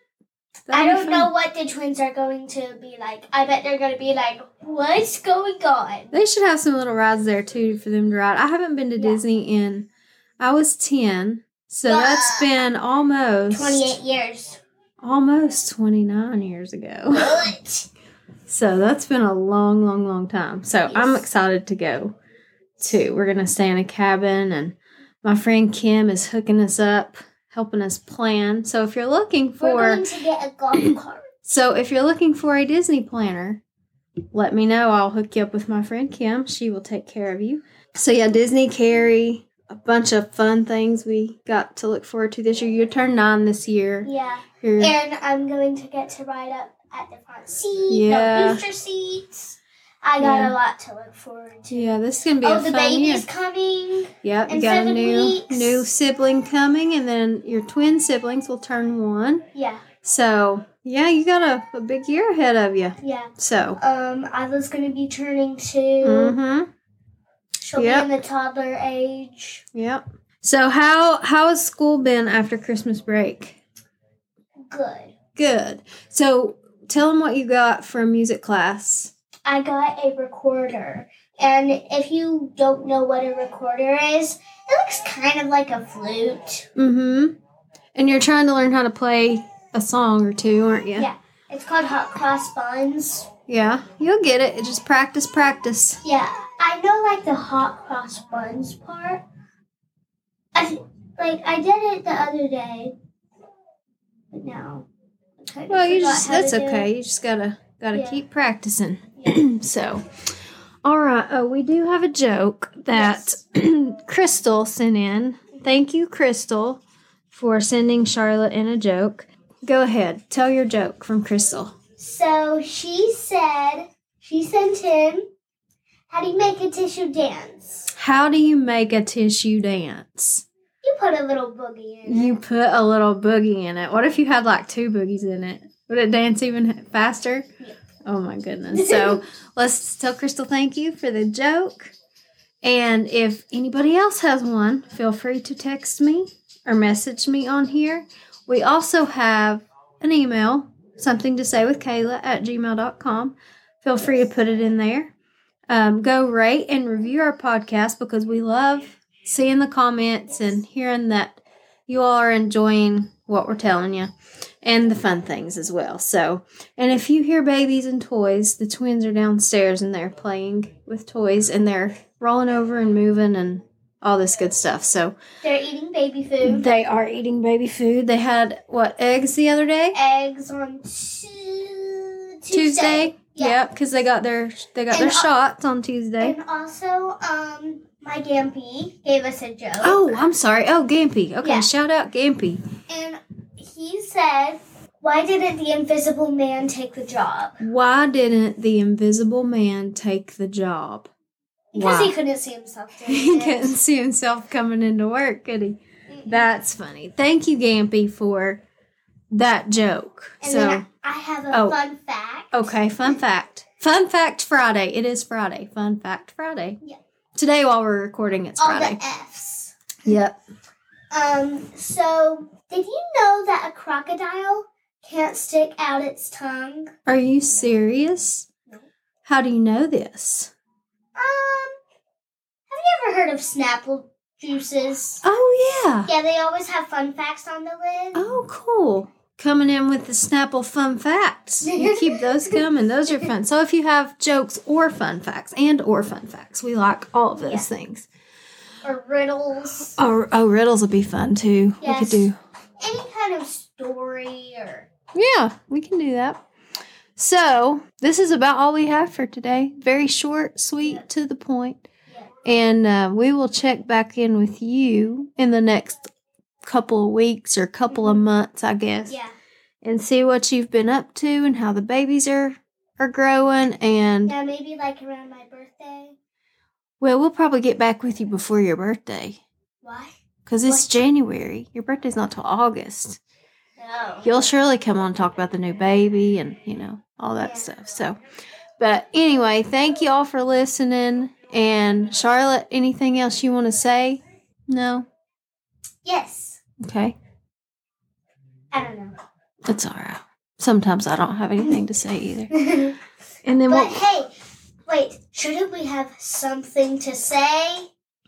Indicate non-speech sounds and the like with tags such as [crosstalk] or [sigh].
I That'll don't be know fun. what the twins are going to be like. I bet they're going to be like, "What's going on?" They should have some little rides there too for them to ride. I haven't been to Yeah. Disney in, I was 10. So that's been almost uh, Twenty-eight years. [laughs] almost 29 years ago. [laughs] What? So that's been a long, long, long time. So I'm Yes. excited to go too. We're going to stay in a cabin, and my friend Kim is hooking us up, helping us plan. So if you're looking We're for, going to get a golf cart. so if you're looking for a Disney planner, let me know. I'll hook you up with my friend Kim. She will take care of you. So yeah, Disney carry a bunch of fun things we got to look forward to this year. You turn nine this year. Yeah, You're- and I'm going to get to ride up at the front seat, Yeah. the booster seats. I got Yeah. a lot to look forward to. yeah, this is gonna be a Oh, the fun year. baby's coming. Yep, you in got a seven new weeks. new sibling coming, and then your twin siblings will turn one. Yeah, So yeah, you got a, a big year ahead of you. yeah. So, Um, Isla's gonna be turning 2 mm-hmm, She'll Yep. be in the toddler age. yep. So how how has school been after Christmas break? Good. Good. So tell them what you got from music class. I got a recorder, and if you don't know what a recorder is, it looks kind of like a flute. Mm-hmm. And you're trying to learn how to play a song or two, aren't you? Yeah. It's called hot cross buns. Yeah. You'll get it. Just practice, practice. Yeah, I know like the hot cross buns part. I th- like I did it the other day, but now. I kinda Well, you forgot just how to that's do it. okay. You just gotta gotta Yeah. keep practicing. [clears throat] Yeah. so, all right. Oh, we do have a joke that [clears throat] Crystal sent in. Thank you, Crystal, for sending Charlotte in a joke. Go ahead, tell your joke from Crystal. So she said she sent him. How do you make a tissue dance? How do you make a tissue dance? You put a little boogie in. You it. put a little boogie in it. What if you had like two boogies in it? Would it dance even faster? Yeah. Oh my goodness. So let's tell Crystal thank you for the joke. And if anybody else has one, feel free to text me or message me on here. We also have an email, something to say with Kayla at gmail.com. Feel free to put it in there. Um, go rate and review our podcast because we love seeing the comments and hearing that you all are enjoying what we're telling you and the fun things as well. So, and if you hear babies and toys, the twins are downstairs and they're playing with toys and they're rolling over and moving and all this good stuff. So, They're eating baby food. they are eating baby food. They had what eggs the other day? Eggs on Tu- Tuesday. Tuesday. Yeah. Yep, cuz they got their they got And their al- shots on Tuesday. And also, um, my Gampy gave us a joke. Oh, I'm sorry. Oh, Gampy. Okay, Yeah. shout out Gampy. And he said, Why didn't the invisible man take the job? Why didn't the invisible man take the job? Because Wow. he couldn't see [laughs] himself he doing couldn't it. see himself coming into work, could he? Mm-mm. That's funny. Thank you, Gampy, for that joke. And so, then I I have a Oh. fun fact. okay, fun fact. Fun fact Friday. It is Friday. Fun fact Friday. Yeah. Oh, Today, while we're recording, it's All Friday. the F's. Yep. Um, so did you know that a crocodile can't stick out its tongue? Are you serious? No. How do you know this? Um, have you ever heard of Snapple juices? Oh, yeah. Yeah, they always have fun facts on the lid. Oh, cool. Coming in with the Snapple fun [laughs] facts. You keep those coming. Those are fun. So if you have jokes or fun facts and or fun facts, we like all of those Yeah. things. Or riddles. Oh, oh, riddles would be fun too. We Yes. could do. Any kind of story or. Yeah, we can do that. So this is about all we have for today. Very short, sweet, Yeah. to the point. Yeah. And uh, we will check back in with you in the next couple of weeks or couple Mm-hmm. of months, I guess. Yeah. and see what you've been up to and how the babies are are growing and Yeah, maybe like around my birthday. well we'll probably get back with you before your birthday Why? because it's What? january your birthday's not till august No. you'll surely come on and talk about the new baby and you know all that Yeah. stuff so but anyway thank you all for listening and charlotte anything else you want to say no Yes. okay I don't that's all right sometimes i don't have anything to say either know. [laughs] and then but what hey, wait, shouldn't we have something to say?